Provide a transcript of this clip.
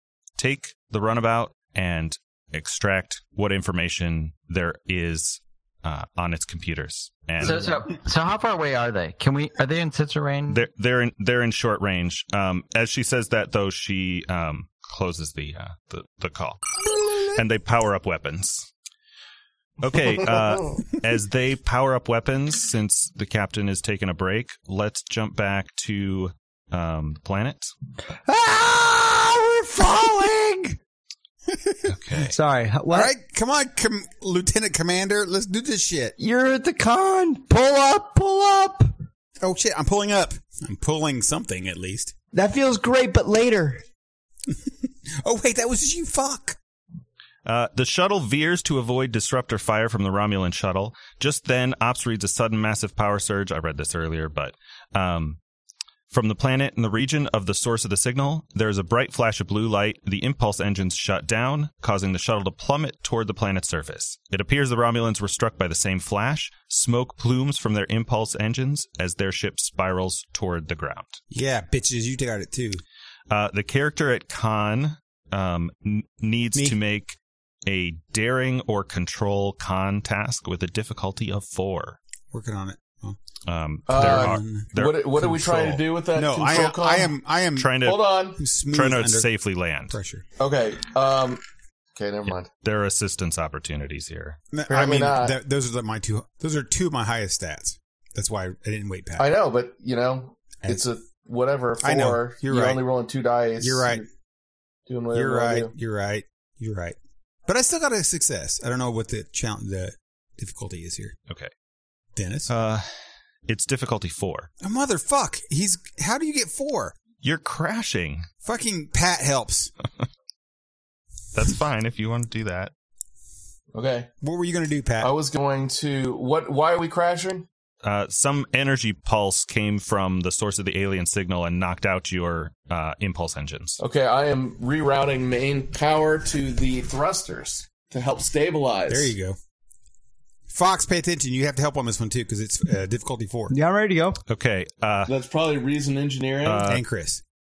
take the runabout and extract what information there is uh, on its computers. And So, so, so how far away are they? Can we? Are they in sensor range? they're they're in they're in short range. Um, as she says that, though, she um closes the uh, the the call, and they power up weapons. Okay, uh, as they power up weapons, since the captain is taking a break, let's jump back to um the planet. Ah, we're falling. Okay, Sorry, h- All what? right, come on, com- Lieutenant Commander. Let's do this shit. You're at the con. Pull up, pull up. Oh shit, I'm pulling up. I'm pulling something at least. That feels great, but later. Oh wait, that was you. Fuck. Uh, the shuttle veers to avoid disruptor fire from the Romulan shuttle. Just then, Ops reads a sudden massive power surge. I read this earlier, but um, from the planet in the region of the source of the signal, there is a bright flash of blue light. The impulse engines shut down, causing the shuttle to plummet toward the planet's surface. It appears the Romulans were struck by the same flash. Smoke plumes from their impulse engines as their ship spirals toward the ground. Yeah, bitches, you got it too. Uh, the character at con um, n- needs Me. to make a daring or control con task with a difficulty of four. Working on it. Oh. Um, Uh, there are They're What, what are we trying to do with that? No, I control am, column? I am. I am. trying Hold to on. I'm smooth trying to under safely land. pressure. Okay. Um. Okay. Never mind. There are assistance opportunities here. No, I Apparently mean, not. that, those are the- my two. Those are two of my highest stats. That's why I didn't wait past. I know, but you know, it's a whatever. Four. I know. You're right. only rolling two dice. You're right. Doing whatever You're you wanna right. do. You're right. You're right. But I still got a success. I don't know what the challenge, the difficulty is here. Okay. Dennis, Uh, it's difficulty four. a motherfuck. He's. How do you get four? You're crashing. Fucking Pat helps. That's fine if you want to do that. Okay. What were you gonna do, Pat? I Oh, was going to. What? Why are we crashing? Uh, some energy pulse came from the source of the alien signal and knocked out your uh, impulse engines. Okay. I am rerouting main power to the thrusters to help stabilize. There you go. Fox, pay attention. You have to help on this one too because it's uh, difficulty four. Yeah, I'm ready to go. Okay. Uh, That's probably reason engineering. Uh, and Chris,